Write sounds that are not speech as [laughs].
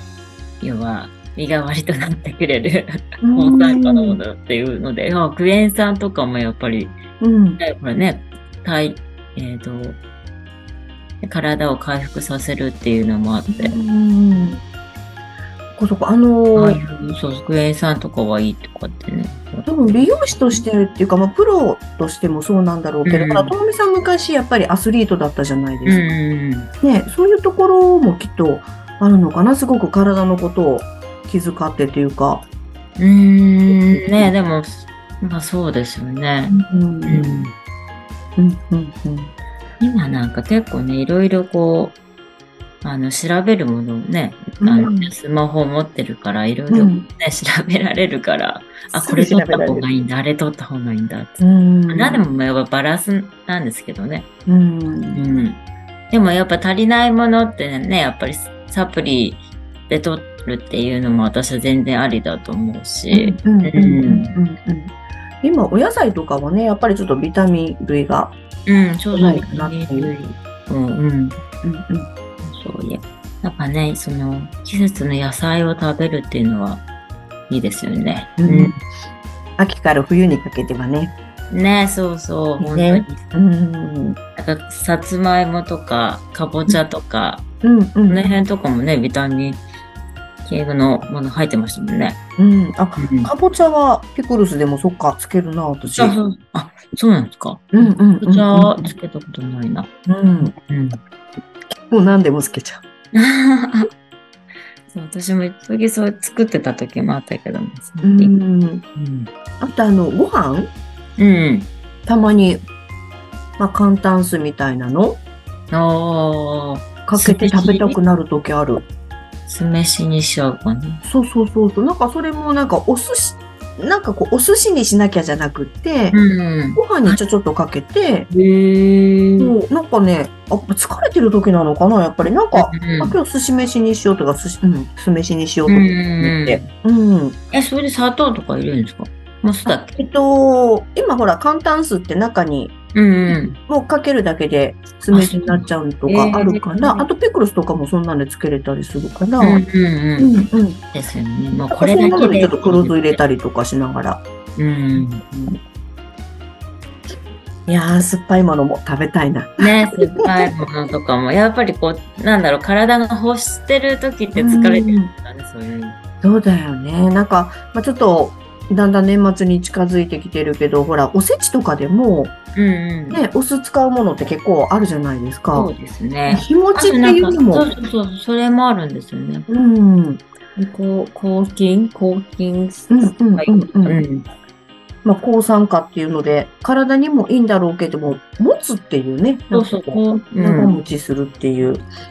要は、身代わりとなってくれるうん、抗酸化のものっていうので、まあクエン酸とかもやっぱりうん、でこれね、体、えっ、と、体を回復させるっていうのもあって、うん。こそこ、あのーああいう、そう、クエン酸とかはいいとかってね。多分美容師としてっていうか、まあ、プロとしてもそうなんだろうけど、うんほら、ともみさん昔やっぱりアスリートだったじゃないでうすか。ん。ね、そういうところもきっとあるのかなすごく体のことを気遣ってというか、うーん、ねでも、まあそうですよね。ううんうんん。うんうん今なんか結構ね、いろいろこう、あの、調べるものをね、あのうんスマホ持ってるから、いろいろね、うん調べられるから、あ、すこぐれ調取べっらたれる方がいいんだ、あれ取った方がいいんだって。うん何でもまあやっぱバランスなんですけどね。うんうん、でもやっぱ足りないものってねやっぱりサプリで取るっていうのも私は全然ありだと思うし、うんうんうんうんうん今お野菜とかはねやっぱりちょっとビタミン類が、うんちょうどないかなっていううんうんうんうんそういややっぱねその季節の野菜を食べるっていうのはいいですよね。うん秋から冬にかけてはね、うんねそうそう本当に、ねうんなんかさつまいもとかかぼちゃとか、うんうんこの辺とかもねビタミン系のもの入ってましたもんね。うん、あうんかぼちゃはピクルスでもそっかつけるな私あ、そう、あ、そうなんですか。うんうんうんかぼちゃはつけたことないな。うん、うん。 [laughs] もう何でもつけちゃうそう、私も一時そう作ってた時もあったけども。ううん。んあとあのご飯うん。たまに、まあ、簡単酢みたいなのああ、かけて食べたくなる時ある。酢飯にしようかな。そうそうそうそう。なんかそれもなんかお寿司、なんかこうお寿司にしなきゃじゃなくって、うん。ご飯にちょちょっとかけへて、え。うん。もうなんかね、あ疲れてる時なのかなやっぱりなんか、あ今日寿司飯にしようとか、寿司、うん、酢飯にしよううとかん言って。うん。え、それで砂糖とか入れるんですか。もう酢だっえけ。っと、今ほら、簡単酢って中にうんうん。もうかけるだけで酢飯になっちゃうとかあるから、あそうなんだあとピクルスとかもそんなんでつけれたりするから、うううんんんううん。んうん、ですよね。もうここれれそんだなけので。にちょっと黒酢入れたりとかしながら。うん。いやー、酸っぱいものも食べたいな。ね、酸っぱいものとかも、やっぱりこう、なんだろう、体が欲してる時って疲れてるんだね、そういう。そうだよね。なんか、まあ、ちょっと、だんだん年末に近づいてきてるけど、ほら、おせちとかでも、うんうん。ね、お酢使うものって結構あるじゃないですそかう。ですね。日持ちってないんうかのも、そうそうそう、それもあるんですよね。うん、うん、こう抗菌、抗菌、うん、うん、う。うんん。まあ、抗酸化っていうので、体にもいいんだろうけども、持つっていうね、そうそう、こう、う長ん。持ちするっていう。